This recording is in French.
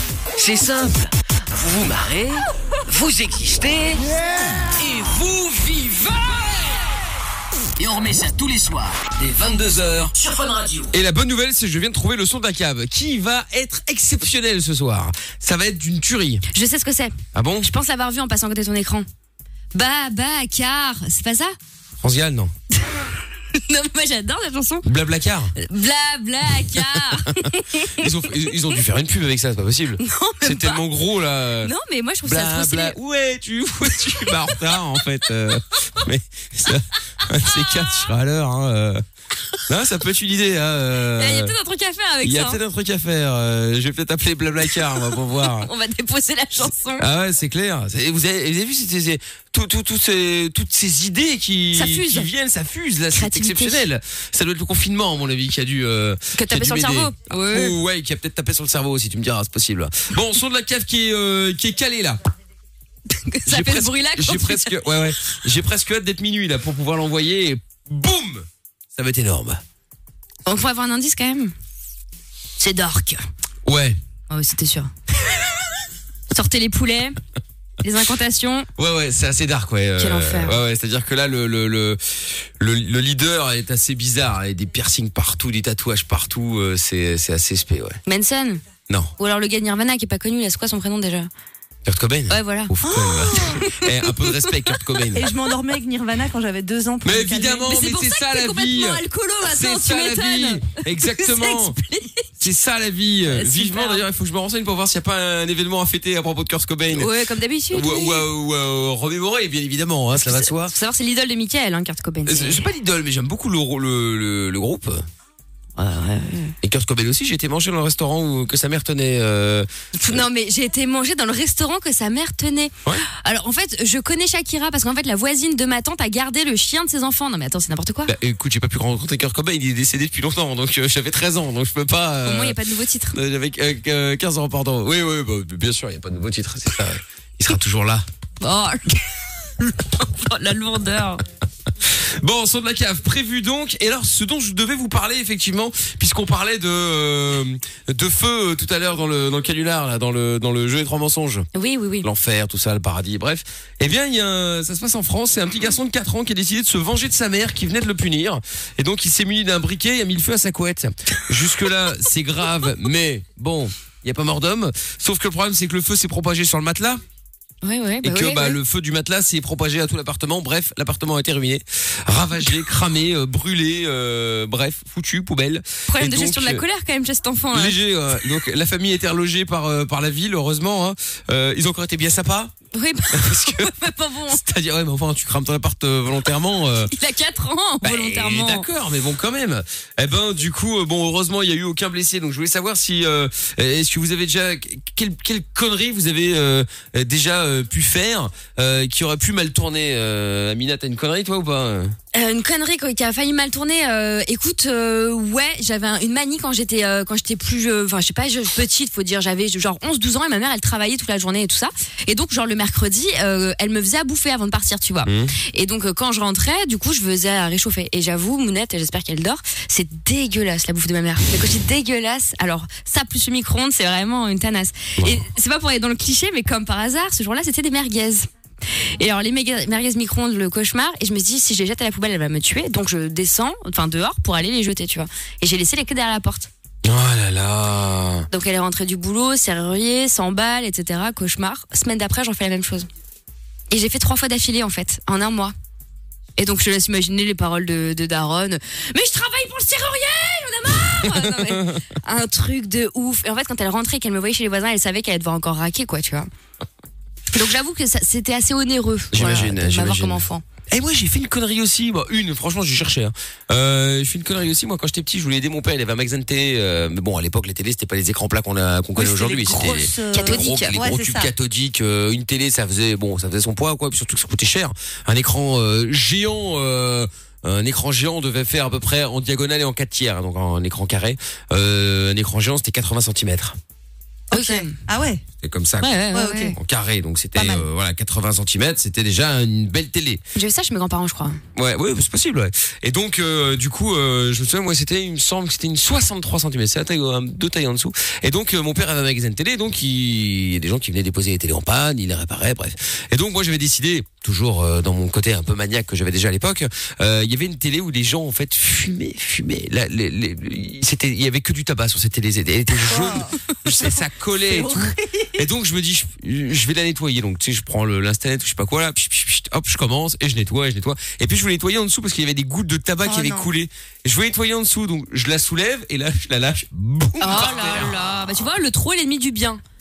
C'est simple. Vous vous marrez, vous existez et vous vivez Et on remet ça tous les soirs, dès 22h, sur Fun Radio. Et la bonne nouvelle, c'est que je viens de trouver le son de la cave qui va être exceptionnel ce soir. Ça va être d'une tuerie. Je sais ce que c'est. Ah bon Je pense l'avoir vu en passant à côté de ton écran. Bah, bah, car. C'est pas ça Transgal, non. Non, mais moi j'adore cette chanson. Blablacar. Bla, bla, car. Ils ont, ils, ils ont dû faire une pub avec ça, c'est pas possible. mais C'est pas. tellement gros là. non, mais moi je trouve ça trop Bla, stylé. bla. Ouais, tu, ouais, tu vas en retard en fait. euh. mais ça, un de ces quatre, tu seras à l'heure. Hein. euh. Non, ça peut être une idée. hein, euh. Eh, Il y a peut-être un truc à faire avec Il y a ça. hein. peut-être un truc à faire. euh, Je vais peut-être appeler Blablacar, on va pour voir. On va déposer la chanson. Ah ouais, c'est clair. C'est- Vous avez, vous avez vu, c'est- c'est- c'est- tout, tout, tout ces, toutes ces idées qui, Ça fuse. qui viennent, ça fuse. Là, c'est Créativité. exceptionnel. Ça doit être le confinement, à mon avis, qui a dû. Euh, Que qui a taper dû sur le m'aider. cerveau. Ah, Ouais. ou ouais, qui a peut-être tapé sur le cerveau aussi. Tu me diras, c'est possible. Bon, son de la cave qui est, euh, qui est calé là. Ça J'ai fait ce presque- bruit là quand J'ai tu- presque, ouais, ouais. J'ai presque hâte d'être minuit là pour pouvoir l'envoyer. et Boum, ça va être énorme. On pourrait avoir un indice quand même. C'est Dork. Ouais. Ah oui, c'était sûr. Sortez les poulets, les incantations. Ouais ouais c'est assez dark ouais. euh, Quel enfer. Ouais ouais c'est à dire que là le le, le le le leader est assez bizarre et des piercings partout des tatouages partout euh, c'est c'est assez spé ouais. Manson. Non. Ou alors le gars de Nirvana qui est pas connu, là, c'est quoi son prénom déjà Kurt Cobain. Ouais, Ah. voilà. Ouf, quand même, hein. Eh, un peu de respect Kurt Cobain. Et je m'endormais avec Nirvana quand j'avais deux ans. pour Mais me calmer. évidemment mais c'est ça, que t'es la vie. complètement alcoolo C'est maintenant, tu ça la vie. m'étonnes. Ça Exactement. explique. C'est ça la vie. Ouais, Vivement super. d'ailleurs il faut que je me renseigne pour voir s'il n'y a pas un événement à fêter à propos de Kurt Cobain. Ouais, comme Ou, d'habitude. ou, ou- ou- ou- remémorer bien évidemment hein, ça va de soi. Faut savoir, c'est l'idole de Michael, hein, Kurt Cobain. Euh, J'ai pas d'idole, mais j'aime beaucoup le, le, le, le groupe. Et Kurt Cobain aussi, j'ai été manger dans le restaurant où, que sa mère tenait. euh, Pff, Non mais j'ai été manger dans le restaurant que sa mère tenait. Ouais. Alors en fait, je connais Shakira parce qu'en fait la voisine de ma tante a gardé le chien de ses enfants. Non mais attends, c'est n'importe quoi. Bah, écoute, j'ai pas pu rencontrer Kurt Cobain, il est décédé depuis longtemps, donc euh, j'avais 13 ans, donc je peux pas. Au euh, moins il n'y a pas de nouveau titre. euh, J'avais euh, euh, 15 ans, pardon. Oui, oui, bah, bien sûr, il n'y a pas de nouveau titre, c'est ça. Il sera toujours là. Oh, oh, la lourdeur. Bon, son de la cave prévu donc. Et alors, ce dont je devais vous parler effectivement, puisqu'on parlait de euh, de feu euh, tout à l'heure dans le dans le canular, là, dans le dans le jeu des trois mensonges. Oui oui oui. l'enfer, tout ça, le paradis, bref. Eh bien, il y a un- ça se passe en France. C'est un petit garçon de 4 ans qui a décidé de se venger de sa mère qui venait de le punir. Et donc, il s'est muni d'un briquet et a mis le feu à sa couette. Jusque-là, c'est grave, mais bon. Il n'y a pas mort d'homme. Sauf que le problème, c'est que le feu s'est propagé sur le matelas Ouais ouais. et bah que oui, bah, oui. le feu du matelas s'est propagé à tout l'appartement. Bref, l'appartement a été ruiné, ravagé, cramé, euh, brûlé, euh, bref, foutu, poubelle. problème et de gestion donc, de la euh, colère quand même hein. chez cet enfant. là. Léger. euh, donc la famille a été relogée par euh, par la ville, heureusement. hein. Euh, ils ont encore été bien sympas. Oui. bah, Parce que bah, pas bon. C'est-à-dire, ouais, mais enfin, tu crames ton appart euh, volontairement. euh, Il a 4 ans bah, volontairement. D'accord, mais bon, quand même. Eh ben, du coup, euh, bon, heureusement, il y a eu aucun blessé. Donc, je voulais savoir si, euh, est-ce que vous avez déjà, quelle, quelle connerie vous avez euh, euh, déjà euh, pu faire euh, qui aurait pu mal tourner. Euh, Amina, t'as une connerie, toi, ou pas Euh, une connerie quoi, qui a failli mal tourner. euh, écoute, euh, ouais, j'avais un- une manie quand j'étais euh, quand j'étais plus, euh, enfin je sais pas, je- petite, faut dire, j'avais genre 11-12 ans et ma mère elle travaillait toute la journée et tout ça. Et donc genre le mercredi, euh, elle me faisait à bouffer avant de partir, tu vois. Mhm. Et donc euh, quand je rentrais, du coup je faisais à réchauffer. Et j'avoue, Mounette, et j'espère qu'elle dort, c'est dégueulasse la bouffe de ma mère. Mais quand je dis dégueulasse, alors ça plus le micro-ondes, c'est vraiment une tanasse. Et c'est pas pour aller dans le cliché, mais comme par hasard, ce jour-là c'était des merguez. Et alors les méga- merguez micro-ondes, le cauchemar. Et je me dis, si je les jette à la poubelle, elle va me tuer. Donc je descends, enfin dehors, pour aller les jeter, tu vois. Et j'ai laissé les clés derrière la porte. Oh là là. Donc elle est rentrée du boulot, serrurier, 100 balles, etc. Cauchemar. Semaine d'après, j'en fais la même chose. Et j'ai fait trois fois d'affilée, en fait, en un mois. Et donc je te laisse imaginer les paroles de, de Daron. Mais je travaille pour le serrurier, j'en ai marre Non, mais Un truc de ouf. Et en fait, quand elle rentrait et qu'elle me voyait chez les voisins, elle savait qu'elle allait devoir encore raquer, quoi, tu vois. Donc j'avoue que ça- c'était assez onéreux voilà, J'imagine, de m'avoir j'imagine. comme enfant. Et Eh, moi j'ai fait une connerie aussi, bah, une, franchement j'ai cherché. Hein. Euh, j'ai fait une connerie aussi, moi quand j'étais petit je voulais aider mon père, il avait un magasin de télé, euh, mais bon à l'époque les télés c'était pas les écrans plats qu'on a- qu'on connaît aujourd'hui, c'était les- cathodiques. gros, les euh, Ouais, gros c'est tubes ça. cathodiques, euh, une télé ça faisait bon ça faisait son poids quoi, puis surtout que ça coûtait cher. Un écran euh, géant, euh, un écran géant devait faire à peu près en diagonale et en 4 tiers, hein, donc en écran carré. Euh, un écran géant c'était 80 cm. Ok. Ah ouais C'était comme ça. Ouais, ouais, ouais, Ouais, ok. ouais. En carré, donc c'était Pas mal. euh, voilà 80 cm, c'était déjà une belle télé. J'ai vu ça chez mes grands-parents, je crois. Ouais, ouais, c'est possible. Ouais. Et donc, euh, du coup, euh, je me souviens, moi, c'était, il me semble que c'était une 63 cm, c'est la taille, euh, deux tailles en dessous. Et donc, euh, mon père avait un magasin de télé, donc il il y a des gens qui venaient déposer les télés en panne, il les réparait, bref. Et donc, moi, j'avais décidé, toujours euh, dans mon côté un peu maniaque que j'avais déjà à l'époque, euh, il y avait une télé où les gens, en fait, fumaient, fumaient. Là, les- les- c'était, il y avait que du tabac sur cette télé, elle était jaune, je sais, ça collait et tout. Et donc je me dis, je, je vais la nettoyer. Donc tu sais, je prends le- l'installette ou je sais pas quoi là, pchit, pchit, pchit, hop, je commence et je nettoie, et je nettoie. Et puis je voulais nettoyer en dessous parce qu'il y avait des gouttes de tabac qui Oh avaient non. coulé. Et je voulais nettoyer en dessous, donc je la soulève et là je la lâche. Boum, Oh Ah. par terre. là là. Bah, tu vois, le trop est l'ennemi du bien.